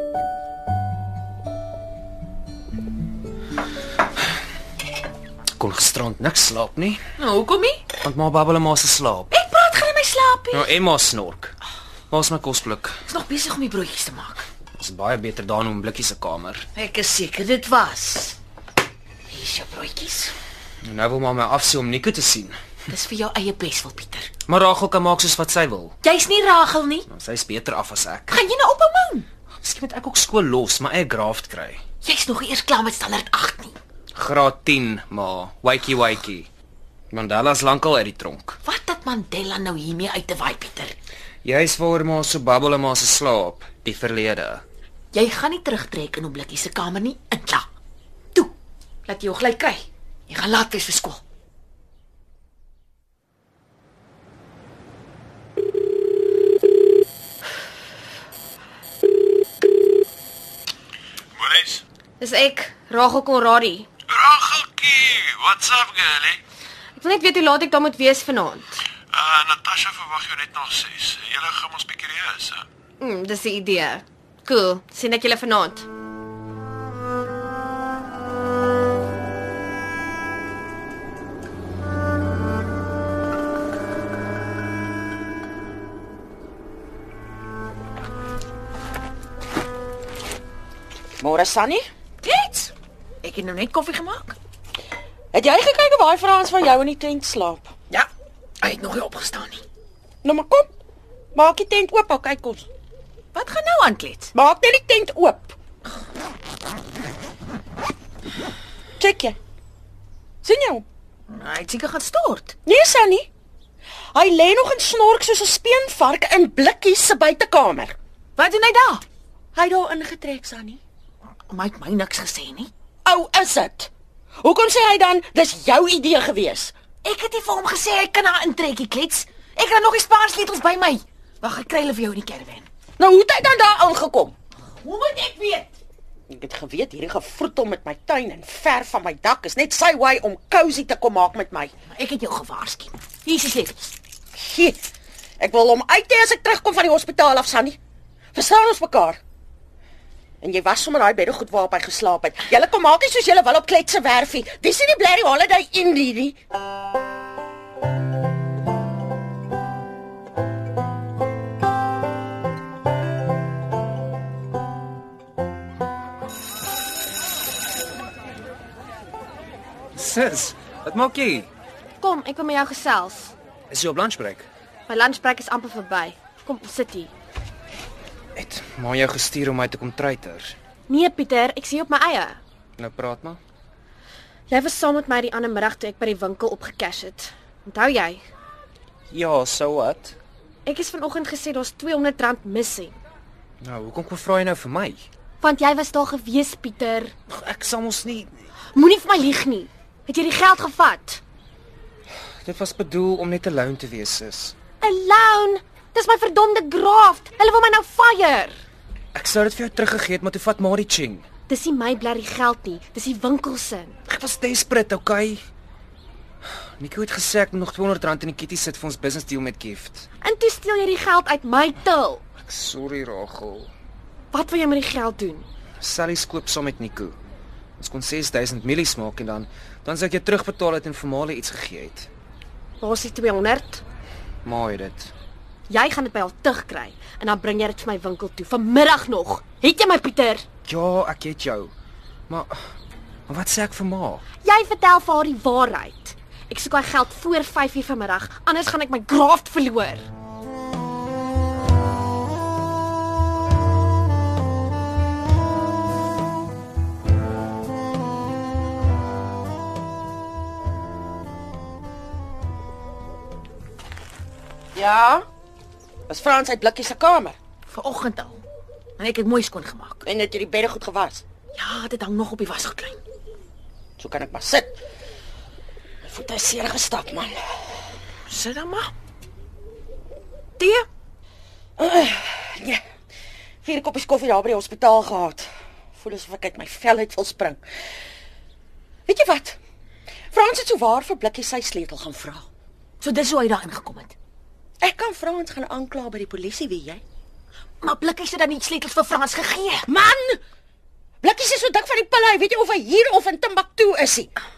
kon gisterand niks slaap nie, Nou, hoekom nie? want ma babbel en ma se slaap. Ek praat gaan in my slaapie. Nou Emma snork. Waar's my kosblik? Ek's nog besig om die broodjies te maak. Ons is baie beter daar in Blikkie se kamer. Ek is seker dit was. Hier's jou broodjies. En nou wil ma my afsie om Nico te sien. Dis vir jou eie beswil, Pieter. Maar Rachel kan maak soos wat sy wil. Jy's nie Ragel nie. Nou, Sy's beter af as ek. Gaan jy nou op 'n mou? Miskien moet ek ook skool los, maar eie graaf kry. Jy's nog nie eers klaar met standaard 8 nie. Graad 10, ma. Wakey wakey. Mandela's lankal uit die tronk. Wat dat Mandela nou hiermee uit te waai, Pieter. Jy's waar ma so babbel en ma se slaap, die verlede. Jy gaan nie terugtrek in Oblikkie se kamer nie, inkla. Toe. Laat jy jou gly kry. Jy gaan laat wees vir skool. Moelis. Dis ek, Rachel Conradi. Rageltjie, what's up girlie? Ek wil net weet hoe laat ek daar moet wees vanaand. Ah, uh, Natasha verwag jou net nog 6. Julle gaan ons bietjie reus. hè? Mm, dis 'n idee. Cool. Sien ek julle vanaand. Môre Sunny, Dit. Ek het nou net koffie gemaak. het jy gekyk of daai Frans van jou in die tent slaap? Ja. Hy het nog nie opgestaan nie. Nou maar kom. Maak die tent oop, al kyk ons. Wat gaan nou aan klets? Maak net die tent oop. Kyk jy. Sien jy hom? Hy het seker gaan stort. Nee Sunny. Hy lê nog en snork soos 'n speenvark in blikkies se buitekamer. Wat doen hy daar? Hy het daar ingetrek Sunny. Maar hy het my niks gesê nie. Ou is dit. Hoekom sê hy dan dis jou idee gewees? Ek het nie vir hom gesê hy kan haar intrekkie klets. Ek het dan nog die spaarsleutels by my. Wag, ek kry hulle vir jou in die caravan. Nou hoe het hy dan daar aangekom? Hoe moet ek weet? Ek het geweet hierdie gevroetel met my tuin en ver van my dak is net sy way om cosy te kom maak met my. Ek het jou gewaarsku. Hier is die sleutels. Gee. Ek wil hom uit hê as ek terugkom van die hospitaal af, Sunny. Verstaan ons mekaar? En jy was sommer daai beddegoed waarop hy geslaap het. Julle kom maak nie soos julle wil op kletse werfie. Dis nie die Blerry Holiday Inn nie. nie. Sis, wat maak jy? Kom, ek wil met jou gesels. Is jy op lunchbreek? My lunchbreek is amper verby. Kom, ons sit hier. Het ma jou gestuur om my te kom treiter. Nee, Pieter, ek sien op my eie. Nou praat maar. Jy was saam met my die ander middag toe ek by die winkel opgekash het. Onthou jy? Ja, so wat? Ek is vanoggend gesê daar's R200 missing. Nou, hoekom kom vra jy nou vir my? Want jy was daar gewees, Pieter. Ek sal mos nie Moenie vir my lieg nie. Het jy die geld gevat? Dit was bedoel om net alone te wees, sis. Alone. Dis my verdomde graft. Hulle wil my nou fire. Ek sou dit vir jou teruggegee het, maar toe vat maar die ching. Dis nie my blerrie geld nie, dis die winkel se. Ek was desperate, okay? Nico het gesê ek moet nog R200 in die kitty sit vir ons business deal met gift. En toe steel jy die geld uit my til. Ek sorry, Rachel. Wat wil jy met die geld doen? Sally skoop saam met Nico. Ons kon 6000 milies maak en dan dan sou ek jou terugbetaal het en formale iets gegee het. Daar's die 200. Maar het dit. Jy gaan dit by haar terugkry en dan bring jy dit vir my winkel toe vanmiddag nog. Het jy my Pieter? Ja, ek het jou. Maar maar wat sê ek vir ma? Jy vertel vir haar die waarheid. Ek soek daai geld voor 5:00 vanmiddag, anders gaan ek my graft verloor. Ja. Was Frans uit blikkies se kamer Vanoggend al. En ek het mooi skoon gemaak. en het jy die bedde goed gewas. Ja, dit hang nog op die wasgoedlyn. So kan ek maar sit. My voete is seer gestap, man. Sit dan maar. Tee? Nee. Vier koppies koffie daar by die hospitaal gehad. Voel asof ek uit my vel uit wil spring. Weet jy wat? Frans het souwaar vir blikkie sy sleutel gaan vra. So dis hoe hy daar ingekom het. Ek kan Frans gaan aankla by die polisie, weet jy? Maar blikkies het dan nie sleutels vir Frans gegee. Man! Blikkies is so dik van die pille, hy weet nie of hy hier of in Timbuktu is nie.